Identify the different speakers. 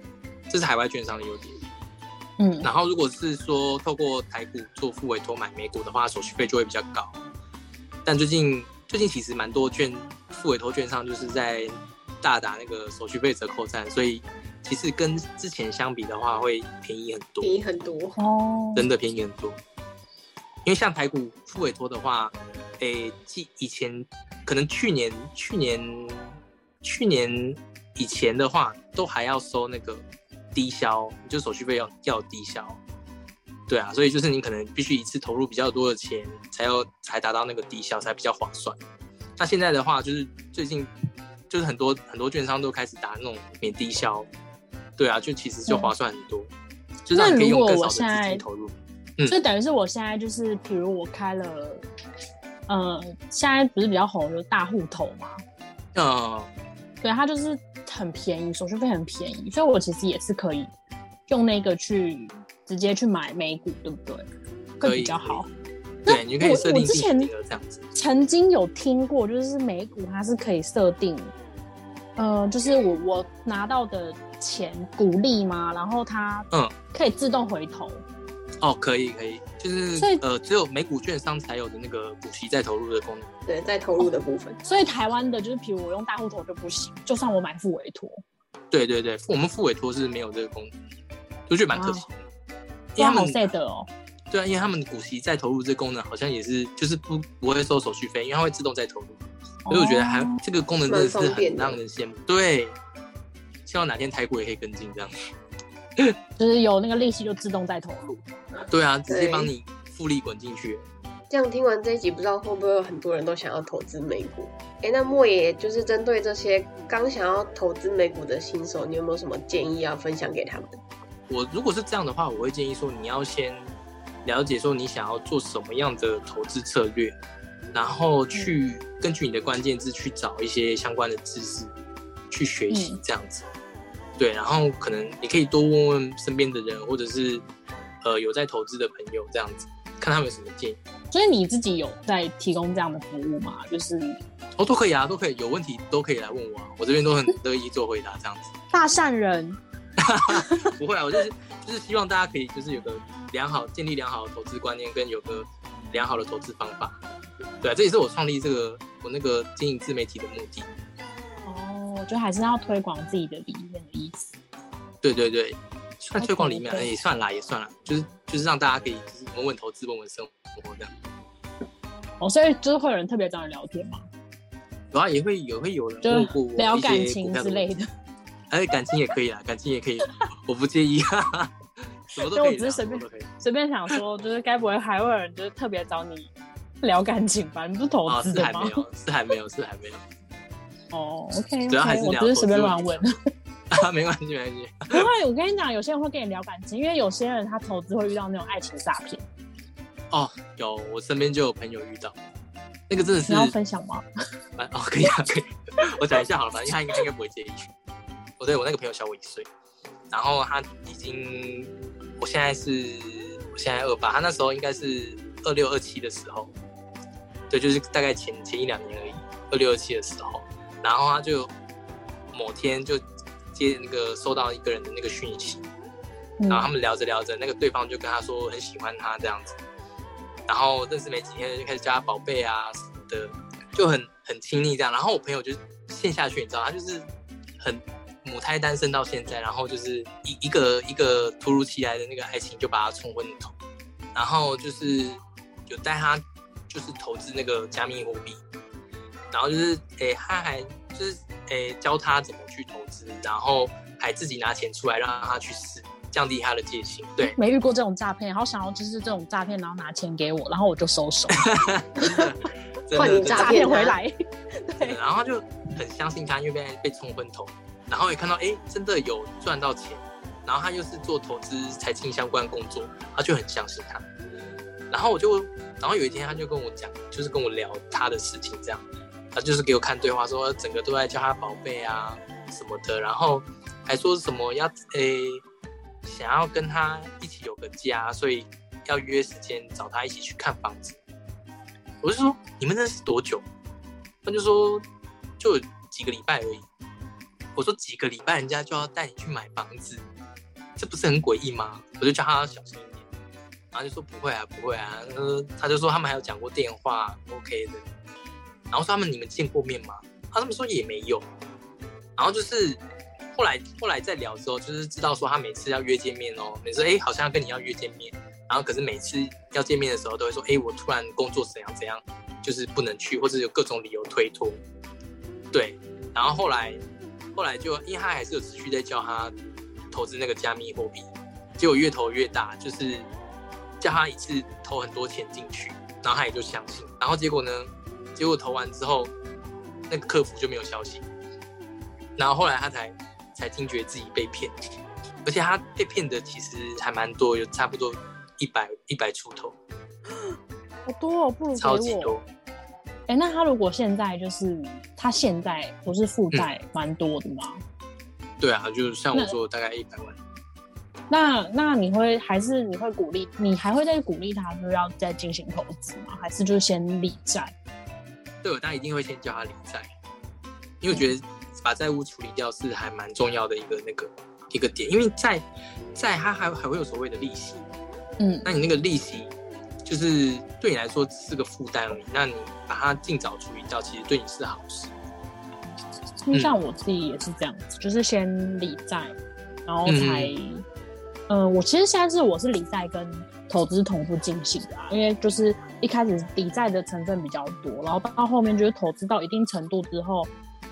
Speaker 1: 这是海外券商的优点。
Speaker 2: 嗯
Speaker 1: 然后如果是说透过台股做副委托买美股的话，手续费就会比较高。但最近最近其实蛮多券付委托券商就是在大打那个手续费折扣战，所以其实跟之前相比的话会便宜很多，
Speaker 3: 便宜很多，
Speaker 2: 哦，
Speaker 1: 真的便宜很多。因为像台股付委托的话，诶，记以前可能去年去年去年以前的话，都还要收那个低消，就手续费要要低消。对啊，所以就是你可能必须一次投入比较多的钱，才要才达到那个低消，才比较划算。那现在的话，就是最近就是很多很多券商都开始打那种免低消，对啊，就其实就划算很多，就让你可以用更少的资金投入。嗯
Speaker 2: 所以等于是我现在就是，比如我开了，呃，现在不是比较红的大户头嘛？
Speaker 1: 嗯，
Speaker 2: 对，它就是很便宜，手续费很便宜，所以我其实也是可以用那个去直接去买美股，对不对？会
Speaker 1: 可以
Speaker 2: 比较好。
Speaker 1: 对，你可以
Speaker 2: 我
Speaker 1: 设定这样子。
Speaker 2: 曾经有听过，就是美股它是可以设定，呃，就是我我拿到的钱股利嘛，然后它
Speaker 1: 嗯
Speaker 2: 可以自动回头。
Speaker 1: 哦，可以可以，就是
Speaker 2: 所以
Speaker 1: 呃，只有美股券商才有的那个股息再投入的功能。
Speaker 3: 对，再投入的部分。
Speaker 2: 所以台湾的就是，比如我用大户头就不行，就算我买副委托，
Speaker 1: 对对对，我们副委托是没有这个功能，我觉得蛮可惜的。因为他们
Speaker 2: sad 哦。
Speaker 1: 对啊，因为他们股息再投入这个功能好像也是就是不不会收手续费，因为它会自动再投入，所以我觉得还、
Speaker 2: 哦
Speaker 1: 这个功能真的是很让人羡慕。对，希望哪天台股也可以跟进这样。
Speaker 2: 就是有那个利息就自动再投入。
Speaker 1: 对啊，直接
Speaker 3: 对
Speaker 1: 帮你复利滚进去。
Speaker 3: 这样听完这一集，不知道会不会有很多人都想要投资美股？哎，那莫爷就是针对这些刚想要投资美股的新手，你有没有什么建议要分享给他们？
Speaker 1: 我如果是这样的话，我会建议说，你要先了解说你想要做什么样的投资策略，然后去根据你的关键字去找一些相关的知识去学习
Speaker 2: 嗯，
Speaker 1: 这样子。对，然后可能你可以多问问身边的人，或者是呃有在投资的朋友，这样子看他们有什么建议。
Speaker 2: 所以你自己有在提供这样的服务吗？就是
Speaker 1: 哦，都可以啊，都可以，有问题都可以来问我啊，我这边都很乐意做回答，这样子。
Speaker 2: 大善人，
Speaker 1: 不会啊，我就是就是希望大家可以就是有个良好建立良好的投资观念，跟有个良好的投资方法。对啊，这也是我创立这个我那个经营自媒体的目的。
Speaker 2: 哦，就还是要推广自己的理念的意思。
Speaker 1: 对对对，算推广里面
Speaker 2: OK，OK
Speaker 1: 也算啦，也算啦，就是就是让大家可以就是稳稳投资，稳稳生活这样。
Speaker 2: 哦，所以就是会有人特别找你聊天嘛，
Speaker 1: 然后也会有会有人
Speaker 2: 就
Speaker 1: 问过我
Speaker 2: 聊感情之类的。
Speaker 1: 哎，感情也可以啊，感情也可以。我不介意啊，什么都可以
Speaker 2: 我只是随便。随便想说，就是该不会还会有人就是特别找你聊感情吧？你不是投
Speaker 1: 啊，
Speaker 2: 资的吗
Speaker 1: 是还没？有，是还没有，是还没有
Speaker 2: 哦，OK，
Speaker 1: 主要还是
Speaker 2: 我
Speaker 1: 聊
Speaker 2: 只是随便乱问。
Speaker 1: 啊，没关系，没关系。
Speaker 2: 不会，我跟你讲，有些人会跟你聊感情，因为有些人他投资会遇到那种爱情诈骗。
Speaker 1: 哦，有，我身边就有朋友遇到，那个真的是
Speaker 2: 你要分享吗？
Speaker 1: 蛮 哦，可以啊，可以。我讲一下好了吧，因为他应该应该不会介意。我对我那个朋友小我一岁，然后他已经，我现在是，我现在二八，他那时候应该是二六二七的时候，对，就是大概前前一两年而已，二六二七的时候，然后他就某天就接那个收到一个人的那个讯息，
Speaker 2: 嗯。
Speaker 1: 然后他们聊着聊着，那个对方就跟他说很喜欢他这样子，然后认识没几天就开始叫他宝贝啊什么的，就很很亲密这样。然后我朋友就陷下去，你知道，他就是很母胎单身到现在，然后就是一一个一个突如其来的那个爱情就把他冲昏头，然后就是有带他就是投资那个加密货币，然后就是诶他还就是诶教他怎么去投资，然后还自己拿钱出来让他去试，降低他的戒心。对，
Speaker 2: 没遇过这种诈骗，好想要就是这种诈骗，然后拿钱给我，然后我就收手，
Speaker 3: 换你
Speaker 2: 诈
Speaker 3: 诈骗
Speaker 2: 回来。对，
Speaker 1: 然后他就很相信他，因为被被冲昏头，然后也看到哎，真的有赚到钱，然后他又是做投资财经相关工作，他就很相信他。然后我就，然后有一天他就跟我讲，就是跟我聊他的事情，这样，他就是给我看对话，说整个都在叫他宝贝啊什么的，然后还说什么要诶想要跟他一起有个家，所以要约时间找他一起去看房子。我就说你们认识多久？他就说就几个礼拜而已。我说几个礼拜人家就要带你去买房子，这不是很诡异吗？我就叫他小心一点，然后就说不会啊，不会啊。呃，他就说他们还有讲过电话，OK 的。然后说他们你们见过面吗？啊，他们说也没有。然后就是后来后来再聊之后，就是知道说他每次要约见面哦，每次哎好像要跟你要约见面，然后可是每次要见面的时候都会说哎我突然工作怎样怎样，就是不能去，或者有各种理由推脱。对，然后后来后来就因为他还是有持续在教他投资那个加密货币，结果越投越大，就是叫他一次投很多钱进去，然后他也就相信，然后结果呢，结果投完之后，那个客服就没有消息，然后后来他才才惊觉自己被骗，而且他被骗的其实还蛮多，有差不多一百一百出头，
Speaker 2: 好多哦，不如。
Speaker 1: 超级多。
Speaker 2: 哎、那他如果现在就是他现在不是负债
Speaker 1: 嗯
Speaker 2: 蛮多的吗？
Speaker 1: 对啊，就像我说，大概一百万。
Speaker 2: 那那你会还是你会鼓励你还会再鼓励他说要再进行投资吗？还是就是先理债？
Speaker 1: 对，我当然一定会先叫他理债，因为我觉得把债务处理掉是还蛮重要的一个那个一个点，因为债债它还还会有所谓的利息，
Speaker 2: 嗯，
Speaker 1: 那你那个利息就是对你来说只是个负担而已，那你把它尽早处理掉，其实对你是好事。
Speaker 2: 因为像我自己也是这样子，就是先理债，然后才，嗯、呃，我其实现在是我是理债跟投资同步进行的啊，因为就是一开始理债的成分比较多，然后到后面就是投资到一定程度之后，